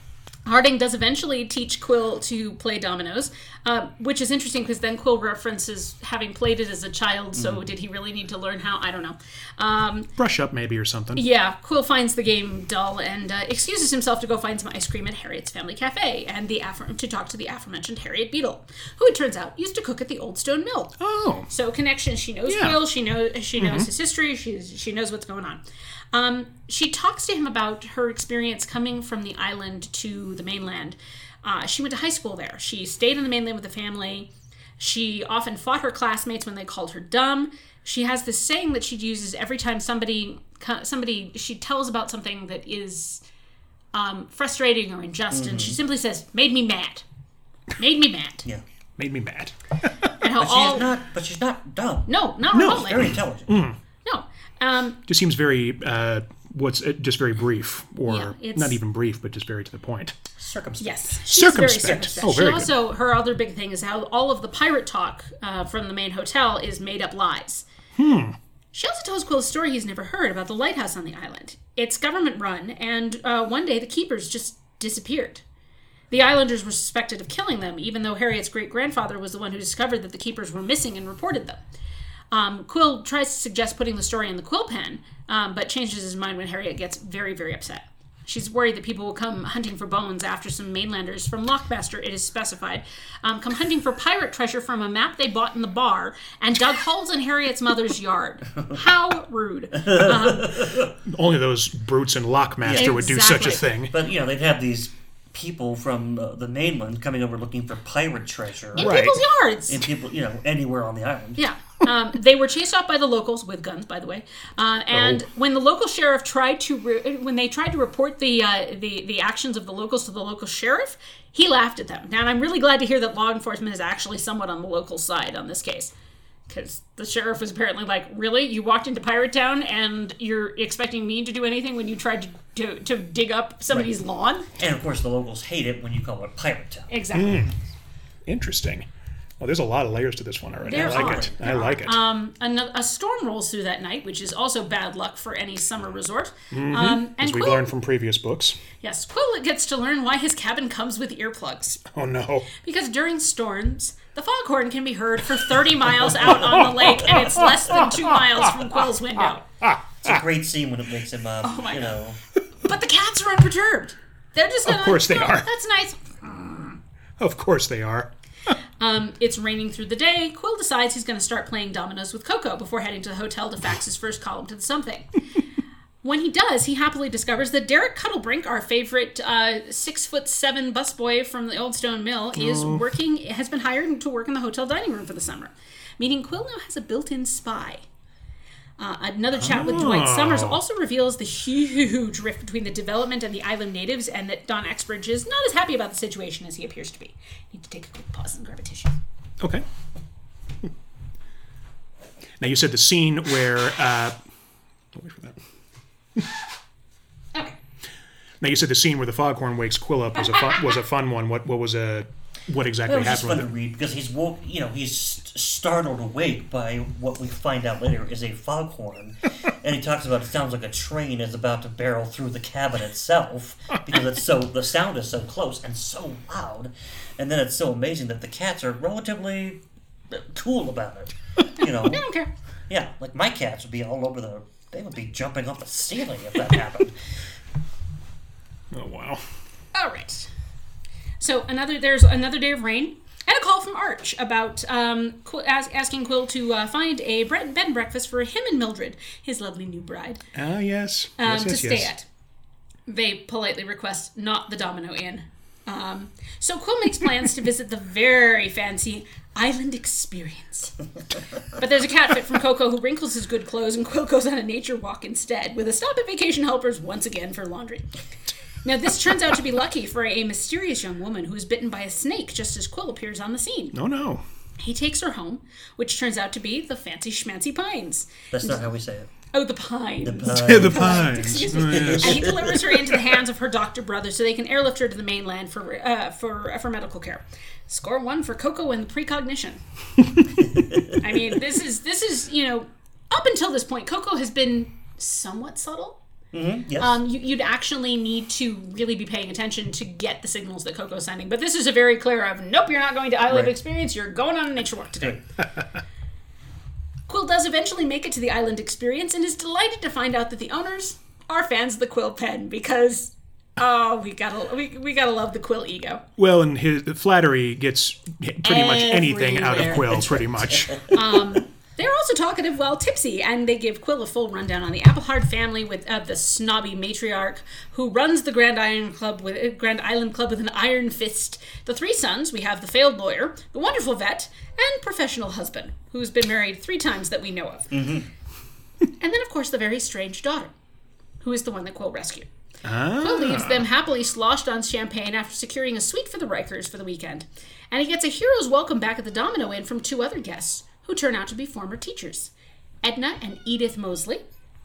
Harding does eventually teach Qwill to play dominoes, uh, which is interesting because then Qwill references having played it as a child. So did he really need to learn how? I don't know. Um, Brush up maybe or something. yeah, Qwill finds the game dull and uh, excuses himself to go find some ice cream at Harriet's family cafe and the affir- to talk to the aforementioned Harriet Beadle, who it turns out used to cook at the Old Stone Mill. Oh, So connection. She knows Yeah. Will. She knows she knows his history. She's she knows what's going on. Um, she talks to him about her experience coming from the island to the mainland. Uh, she went to high school there. She stayed on the mainland with the family. She often fought her classmates when they called her dumb. She has this saying that she uses every time somebody somebody she tells about something that is um, frustrating or unjust, and she simply says, "Made me mad." Made me mad. Yeah. made me mad. And how She's all not, but she's not dumb. no, not No, remotely. Very intelligent. No. Um, Just seems very uh, what's uh, just very brief, or Yeah, it's- not even brief, but just very to the point. Circumspect. Yes, she's very Circumspect. circumspect. Oh, very she good. also her other big thing is how all of the pirate talk uh, from the main hotel is made up lies. Hmm. She also tells Qwill a story he's never heard about the lighthouse on the island. It's government run, and uh, one day the keepers just disappeared. The islanders were suspected of killing them, even though Harriet's great grandfather was the one who discovered that the keepers were missing and reported them. Um, Qwill tries to suggest putting the story in the quill pen, um, but changes his mind when Harriet gets very, very upset. She's worried that people will come hunting for bones after some mainlanders from Lockmaster, it is specified, um, come hunting for pirate treasure from a map they bought in the bar and dug holes in Harriet's mother's yard. How rude. Only those brutes in Lockmaster would do such a thing. But you know, they'd have these people from uh, the mainland coming over looking for pirate treasure. In Right. people's yards. And people, you know, anywhere on the island. Yeah. Um, they were chased off by the locals with guns, by the way. Uh, and Oh. when the local sheriff tried to, re- when they tried to report the, uh, the the actions of the locals to the local sheriff, he laughed at them. Now, and I'm really glad to hear that law enforcement is actually somewhat on the local side on this case, because the sheriff was apparently like, "Really, you walked into Pirate Town and you're expecting me to do anything when you tried to to, to dig up somebody's lawn?" And of course, the locals hate it when you call it pirate town. Exactly. Hmm. Interesting. Well, there's a lot of layers to this one already. There I like are. it. I There like are. it. Um, ano- a storm rolls through that night, which is also bad luck for any summer resort. Um, and Mm-hmm. As we've Qwill, learned from previous books. yes, Qwill gets to learn why his cabin comes with earplugs. Oh no. Because during storms, the foghorn can be heard for 30 miles out on the lake, and it's less than two miles from Qwill's window. It's a great scene when it makes him, um, Oh my you know, But the cats are unperturbed. They're just Of course they "Oh, are." That's nice. Of course they are. Um, it's raining through the day. Qwill decides he's going to start playing dominoes with Koko before heading to the hotel to fax his first column to the something. when he does, he happily discovers that Derek Cuddlebrink, our favorite uh, six foot seven busboy from the Old Stone Mill, is working has been hired to work in the hotel dining room for the summer. Meaning Qwill now has a built-in spy. Uh, another chat with Dwight Somers also reveals the huge rift between the development and the island natives, and that Don Exbridge is not as happy about the situation as he appears to be. Need to take a quick pause and grab a tissue. Okay. Now you said the scene where. Uh, wait for that. Okay. Now you said the scene where the foghorn wakes Qwill up was a fun, was a fun one. What what was a what exactly it was just fun to read because he's woke, you know, he's startled awake by what we find out later is a foghorn, and he talks about it sounds like a train is about to barrel through the cabin itself because it's so the sound is so close and so loud, and then it's so amazing that the cats are relatively uh, cool about it. You know, I don't care. yeah, like my cats would be all over the. They would be jumping off the ceiling if that happened. Oh wow. All right. So another there's another day of rain and a call from Arch about um, Qwill, as, asking Qwill to uh, find a bread, bed and breakfast for him and Mildred, his lovely new bride, Ah yes. um, yes, to stay yes. at. They politely request not the Domino Inn. Um, so Qwill makes plans to visit the very fancy Island Experience. But there's a cat fit from Koko who wrinkles his good clothes, and Qwill goes on a nature walk instead, with a stop at Vacation Helpers once again for laundry. Now, this turns out to be lucky for a mysterious young woman who is bitten by a snake just as Qwill appears on the scene. No no. He takes her home, which turns out to be the fancy schmancy pines. That's not how we say it. Oh, the pines. Uh, the pines. Excuse Oh, me. yes. And he delivers her into the hands of her doctor brother so they can airlift her to the mainland for uh, for uh, for medical care. Score one for Koko and the precognition. I mean, this is this is you know up until this point, Koko has been somewhat subtle. Yes. Um, you, you'd actually need to really be paying attention to get the signals that Koko's sending. But this is a very clear of nope, you're not going to Island Right. Experience. You're going on a nature walk today. Qwill does eventually make it to the Island Experience and is delighted to find out that the owners are fans of the Qwill pen because oh, we gotta we, we gotta love the Qwill ego. Well, and his flattery gets pretty much anything out of Qwill, pretty much. They're also talkative while tipsy, and they give Qwill a full rundown on the Appelhardt family with uh, the snobby matriarch who runs the Grand Island Club with uh, Grand Island Club with an iron fist. The three sons we have the failed lawyer, the wonderful vet, and professional husband who's been married three times that we know of. and then, of course, the very strange daughter, who is the one that Qwill rescued. Qwill leaves them happily sloshed on champagne after securing a suite for the Rikers for the weekend. And he gets a hero's welcome back at the Domino Inn from two other guests, who turn out to be former teachers Edna and Edith Mosley.